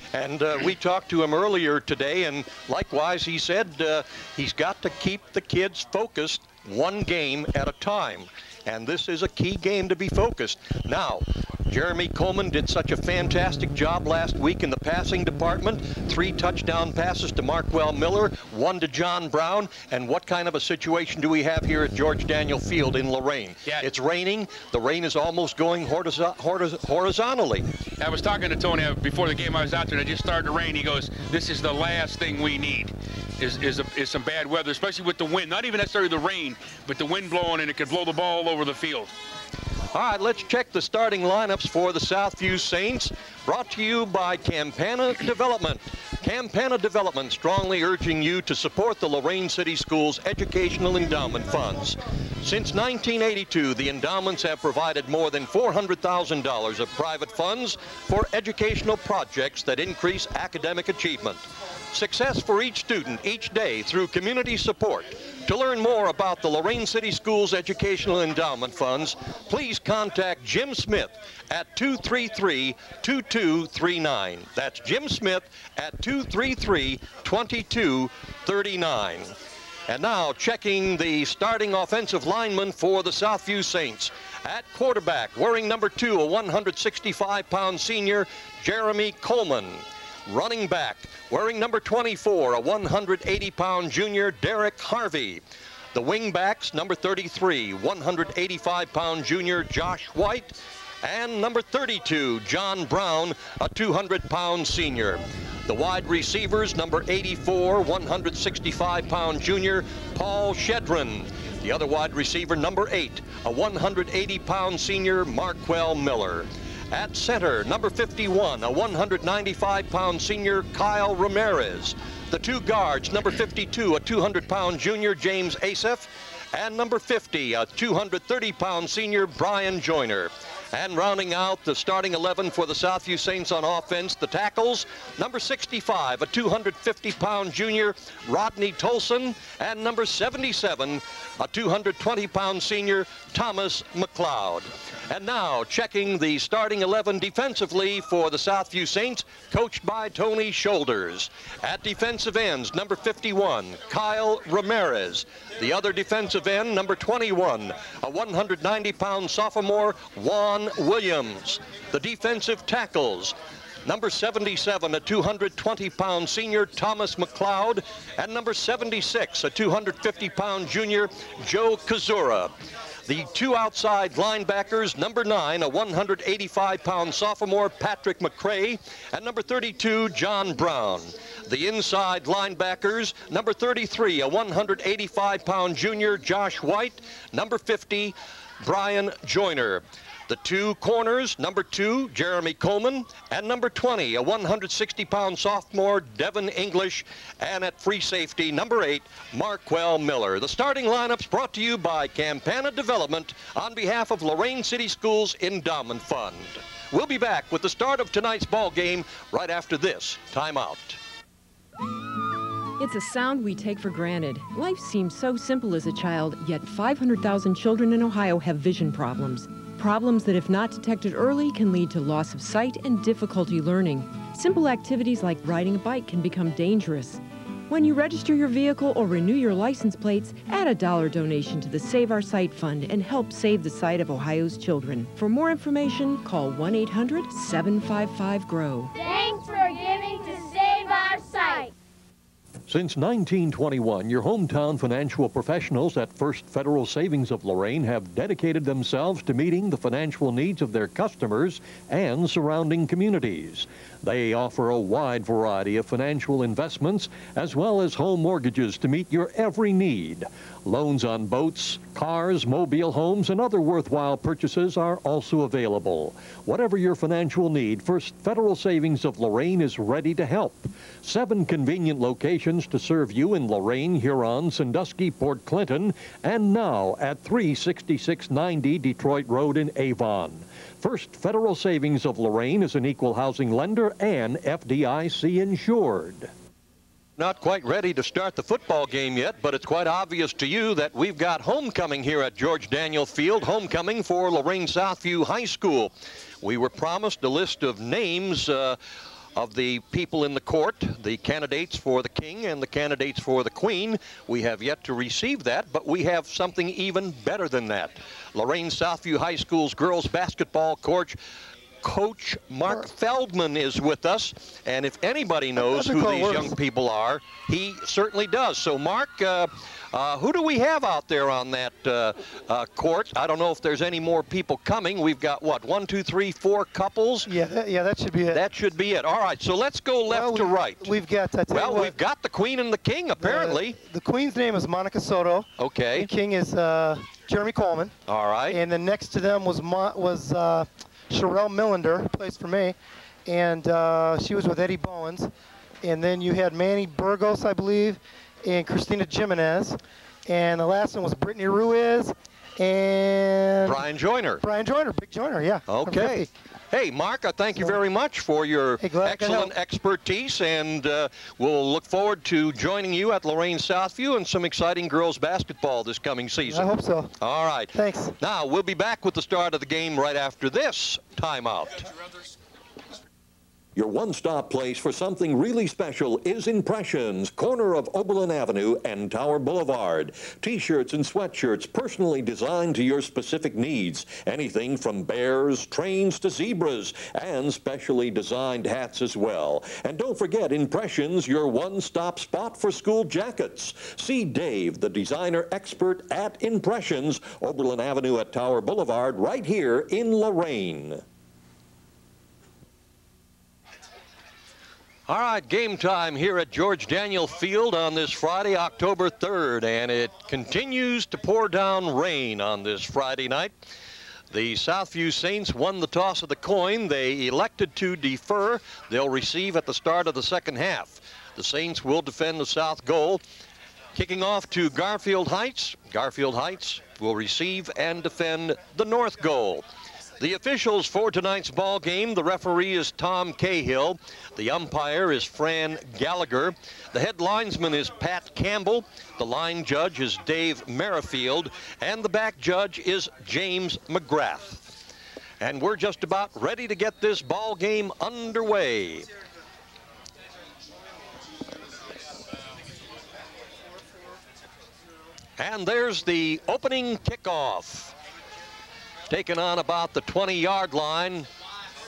And uh, we talked to him earlier today, and likewise, he said uh, he's got to keep the kids focused one game at a time. And this is a key game to be focused. Now, Jeremy Coleman did such a fantastic job last week in the passing department. Three touchdown passes to Markwell Miller, one to John Brown. And what kind of a situation do we have here at George Daniel Field in Lorain? Yeah. It's raining. The rain is almost going horizo- horiz- horizontally. I was talking to Tony uh, before the game. I was out there, and it just started to rain. He goes, "This is the last thing we need, is is, a, is some bad weather, especially with the wind. Not even necessarily the rain, but the wind blowing, and it could blow the ball all over the field." All right, let's check the starting lineups for the Southview Saints. Brought to you by Campana Development. Campana Development strongly urging you to support the Lorain City Schools Educational Endowment Funds. Since 1982, the endowments have provided more than $400,000 of private funds for educational projects that increase academic achievement. Success for each student each day through community support. To learn more about the Lorain City Schools Educational Endowment Funds, please contact Jim Smith at 233-2239. That's Jim Smith at 233-2239. And now checking the starting offensive lineman for the Southview Saints. At quarterback, wearing number two, a 165-pound senior, Jeremy Coleman. Running back, wearing number 24, a 180-pound junior, Derek Harvey. The wingbacks, number 33, 185-pound junior, Josh White. And number 32, John Brown, a 200-pound senior. The wide receivers, number 84, 165-pound junior, Paul Shedron. The other wide receiver, number 8, a 180-pound senior, Markwell Miller. At center, number 51, a 195-pound senior, Kyle Ramirez. The two guards, number 52, a 200-pound junior, James Asef, and number 50, a 230-pound senior, Brian Joyner. And rounding out the starting 11 for the Southview Saints on offense, the tackles, number 65, a 250-pound junior, Rodney Tolson, and number 77, a 220-pound senior, Thomas McLeod. And now, checking the starting 11 defensively for the Southview Saints, coached by Tony Shoulders. At defensive ends, number 51, Kyle Ramirez. The other defensive end, number 21, a 190-pound sophomore, Juan Williams. The defensive tackles, number 77, a 220-pound senior, Thomas McLeod, and number 76, a 250-pound junior, Joe Kazura. The two outside linebackers, number nine, a 185-pound sophomore, Patrick McCray, and number 32, John Brown. The inside linebackers, number 33, a 185-pound junior, Josh White, number 50, Brian Joyner. The two corners, number two, Jeremy Coleman, and number 20, a 160-pound sophomore, Devin English, and at free safety, number eight, Marquel Miller. The starting lineups brought to you by Campana Development on behalf of Lorain City Schools Endowment Fund. We'll be back with the start of tonight's ball game right after this timeout. It's a sound we take for granted. Life seems so simple as a child, yet 500,000 children in Ohio have vision problems. Problems that, if not detected early, can lead to loss of sight and difficulty learning. Simple activities like riding a bike can become dangerous. When you register your vehicle or renew your license plates, add a dollar donation to the Save Our Sight Fund and help save the sight of Ohio's children. For more information, call 1 800 755 GROW. Thanks for giving to. Since 1921, your hometown financial professionals at First Federal Savings of Lorain have dedicated themselves to meeting the financial needs of their customers and surrounding communities. They offer a wide variety of financial investments as well as home mortgages to meet your every need. Loans on boats, cars, mobile homes, and other worthwhile purchases are also available. Whatever your financial need, First Federal Savings of Lorain is ready to help. Seven convenient locations to serve you in Lorain, Huron, Sandusky, Port Clinton, and now at 36690 Detroit Road in Avon. First Federal Savings of Lorain is an equal housing lender and FDIC insured. Not quite ready to start the football game yet, but it's quite obvious to you that we've got homecoming here at George Daniel Field, homecoming for Lorain Southview High School. We were promised a list of names uh, of the people in the court, the candidates for the king and the candidates for the queen. We have yet to receive that, but we have something even better than that. Lorain Southview High School's girls basketball coach Coach Mark Feldman is with us, and if anybody knows who these young people are, he certainly does. So, Mark, uh, uh, who do we have out there on that uh, uh, court? I don't know if there's any more people coming. We've got what one, two, three, four couples. Yeah, that, yeah, that should be it. That should be it. All right, so let's go left well, to right. We've got. Well, what, we've got the queen and the king apparently. The, the queen's name is Monica Soto. Okay. The king is uh, Jeremy Coleman. All right. And then next to them was Mo was. Sherelle Millender, plays for me, and uh, she was with Eddie Bowens. And then you had Manny Burgos, I believe, and Christina Jimenez. And the last one was Brittany Ruiz and Brian Joyner. Brian Joyner, big Joyner, yeah. Okay. Hey, Mark, I thank you very much for your Hey, glad I could excellent expertise, and uh, we'll look forward to joining you at Lorain Southview and some exciting girls basketball this coming season. I hope so. All right. Thanks. Now, we'll be back with the start of the game right after this timeout. Your one-stop place for something really special is Impressions, corner of Oberlin Avenue and Tower Boulevard. T-shirts and sweatshirts personally designed to your specific needs. Anything from bears, trains to zebras, and specially designed hats as well. And don't forget Impressions, your one-stop spot for school jackets. See Dave, the designer expert at Impressions, Oberlin Avenue at Tower Boulevard, right here in Lorain. All right, game time here at George Daniel Field on this Friday, October 3rd, and it continues to pour down rain on this Friday night. The Southview Saints won the toss of the coin. They elected to defer. They'll receive at the start of the second half. The Saints will defend the south goal. Kicking off to Garfield Heights. Garfield Heights will receive and defend the north goal. The officials for tonight's ball game, the referee is Tom Cahill. The umpire is Fran Gallagher. The head linesman is Pat Campbell. The line judge is Dave Merrifield. And the back judge is James McGrath. And we're just about ready to get this ball game underway. And there's the opening kickoff. Taken on about the 20-yard line.